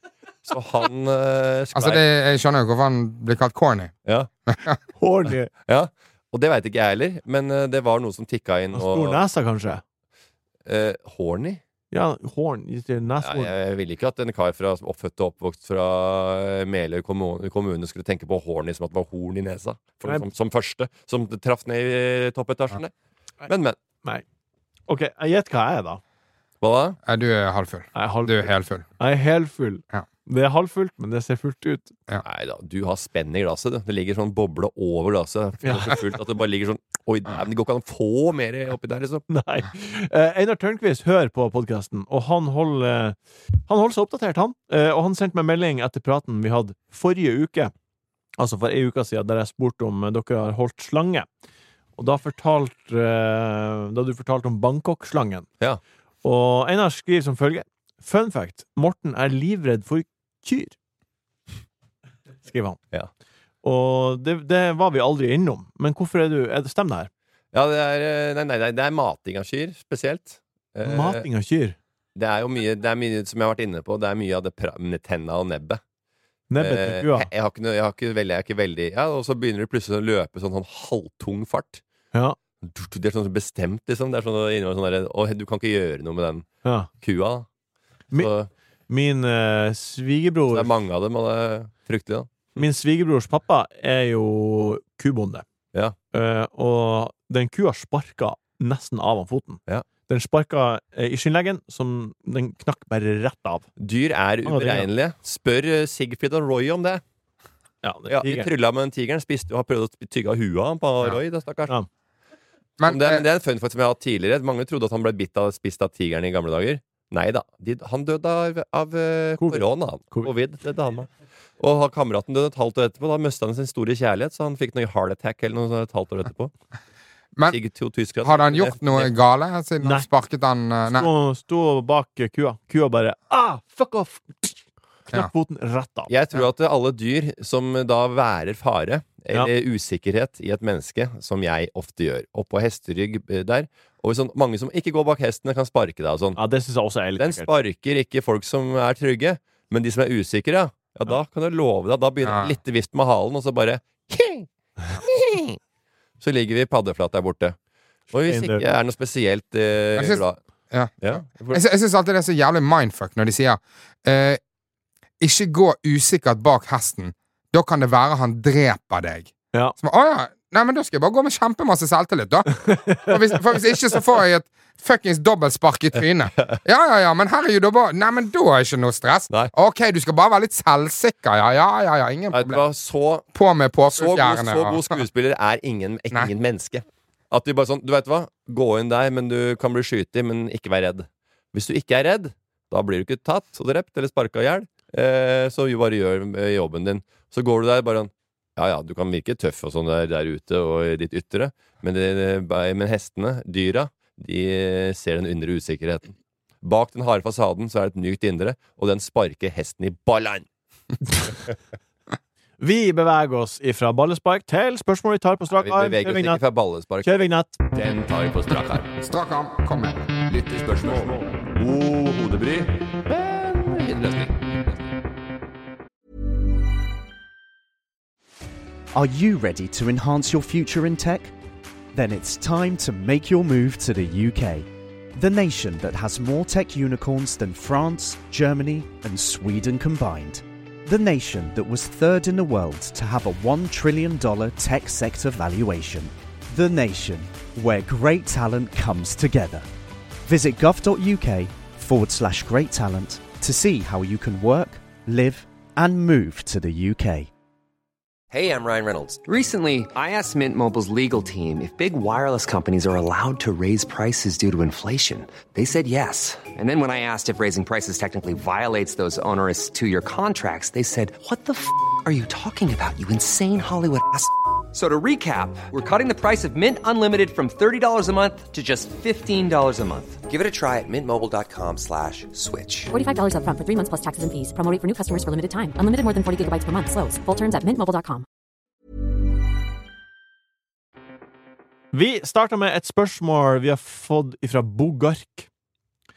Så han eh, sklei. Altså, det, jeg skjønner jo hvorfor han blir kalt corny. ja. Horny ja. Og det veit ikke jeg heller, men eh, det var noen som tikka inn og og stor nesa, kanskje? eh, Horny? Ja, horn Ja, Nesehorn. jeg ville ikke at en kar fra, oppfødt og oppvokst fra eh, Meløy kommune, kommune skulle tenke på horny som at det var horn i nesa. For, Nei. som, som første som det traff ned i toppetasjen. der. Nei. Men, men. OK, jeg gjett hva jeg er, da. Hva da? Eh, Du er halvfull. Jeg er Du halvfull. er helfull. Jeg er helfull. Ja. Det er halvfullt, men det ser fullt ut. Nei da, du har spenn i glasset. Du. Det ligger sånn boble over glasset. Det er så fullt at det bare ligger sånn Oi, dæven, det går ikke an å få mer oppi der, liksom. Nei. Eh, Einar Tørnquist hører på podkasten, og han holder, eh, han holder seg oppdatert, han. Eh, og han sendte meg melding etter praten vi hadde forrige uke, altså for ei uke siden, der jeg spurte om eh, dere har holdt slange. Og da fortalte eh, Da du fortalte om Bangkok-slangen. Ja. Og Einar skriver som følger. Fun fact. Morten er livredd for kyr. Skriver han. Ja. Og det, det var vi aldri innom. Men hvorfor er du er det, Stemmer det her? Ja, det er eh, Nei, nei, nei det er mating av kyr, spesielt. Eh, Mating av kyr. Det er jo mye, det er mye som jeg har vært inne på, det er mye av det pra- med tenna og nebbet. Nebbet Eh, med kua. Jeg, jeg, har ikke, noe- jeg, har ikke veldig, jeg er ikke veldig ja, Og så begynner det plutselig å løpe sånn, sånn halvtung fart. Ja. Det er sånn bestemt, liksom. Det er sånn, det innebærer sånn der, «Å, du kan ikke gjøre noe med den Ja. kua. Mi- Så, Min eh, så det svigerbror er mange av dem, og det er fryktelig, da. Min svigerbrors pappa er jo kubonde. Ja. Eh, og den kua sparka nesten av han foten. Ja. Den sparka eh, i skinnleggen, som den knakk bare rett av. Dyr er Ah, det er- uberegnelige. Spør eh, Sigfrid og Roy om det. Ja, det Ja, er de tigeren. trylla med den tigeren. Spiste og har prøvd å sp- tygge av huet av han på Ja. Roy. Da, stakkars. Ja. Men, det, er- eh, men det er en fun fact som jeg har hatt tidligere. Mange trodde at han ble bitt av, spist av tigeren i gamle dager. Nei da. De, han døde av, av eh, Covid. korona. Han. Covid. Covid. døde han av. Og ha- kameraten døde et halvt år etterpå. Da mista han sin store kjærlighet, så han fikk noe heart attack eller noe sånt et halvt år etterpå. Men Sigurd Tho Tyskland. hadde han gjort noe gale siden Nei. han sparket han eh, Nei. Sto, sto bak eh, kua. Kua bare ah, fuck off! Ja. Knakk foten rett av. Jeg tror at alle dyr som da værer fare eller usikkerhet i et menneske, som jeg ofte gjør, oppå hesterygg eh, der Og sånn, mange som ikke går bak hestene, kan sparke deg og sånn. Ja, det syns jeg også er litt Den ekkelt. sparker ikke folk som er trygge, men de som er usikre, ja, ja da kan du love deg. Da begynner Ja. litt vift med halen, og så bare Så ligger vi paddeflat der borte. Og hvis ikke jeg er noe spesielt eh, Jeg synes- glad Ja. ja. Jeg, sy- jeg syns alltid det er så jævlig mindfuck når de sier eh, Ikke gå usikkert bak hesten. Da kan det være han dreper deg. Ja. Så, man, å ja, nei, men da skal jeg bare gå med kjempemasse selvtillit, da. For hvis, for hvis ikke, så får jeg et fuckings dobbeltspark i trynet. Ja, ja, ja, men herregud, da bare Nei, men da er ikke noe stress. Nei. Ok, du skal bare være litt selvsikker. Ja, ja, ja, ja ingen Vet du problem. hva, så På med så god, påfuglfjærene. så god skuespiller er ingen, er Nei. ingen menneske. At de bare sånn, du vet hva, gå inn der, men du kan bli skutt i, men ikke vær redd. Hvis du ikke er redd, da blir du ikke tatt og drept eller sparka i hjel. Eh, så jo bare gjør eh, jobben din. Så går du der bare sånn Ja ja, du kan virke tøff og sånn der, der ute og i ditt ytre, men, det, men hestene, dyra, de ser den indre usikkerheten. Bak den harde fasaden så er det et mykt indre, og den sparker hesten i ballen! Vi beveger oss ifra ballespark til spørsmål vi tar på strak Vi arm. Kjør beveger oss ikke vignett. fra ballespark. Kjør vignett. Den tar vi på strak arm. Strak arm. Kom med. Lyttespørsmål. God hodebry. Men fin løsning. Are you ready to enhance your future in tech? Then it's time to make your move to the UK, the nation that has more tech unicorns than France, Germany, and Sweden combined. The nation that was third in the world to have a $1 trillion tech sector valuation. The nation where great talent comes together. Visit gov.uk forward slash great talent to see how you can work, live, and move to the UK. Hey, I'm Ryan Reynolds. Recently, I asked Mint Mobile's legal team if big wireless companies are allowed to raise prices due to inflation. They said yes. And then when I asked if raising prices technically violates those onerous two year contracts, they said, What the f are you talking about, you insane Hollywood ass? f- So to recap, we're cutting the price of Mint Unlimited from $30 a month to just $15 a month. Give it a try at mintmobile.com slash switch. $45 upfront for three months plus taxes and fees. Promo rate for new customers for limited time. Unlimited more than 40 gigabytes per month. Slows. Full terms at mintmobile.com. Vi starter med et spørsmål vi har fått ifra Bogark.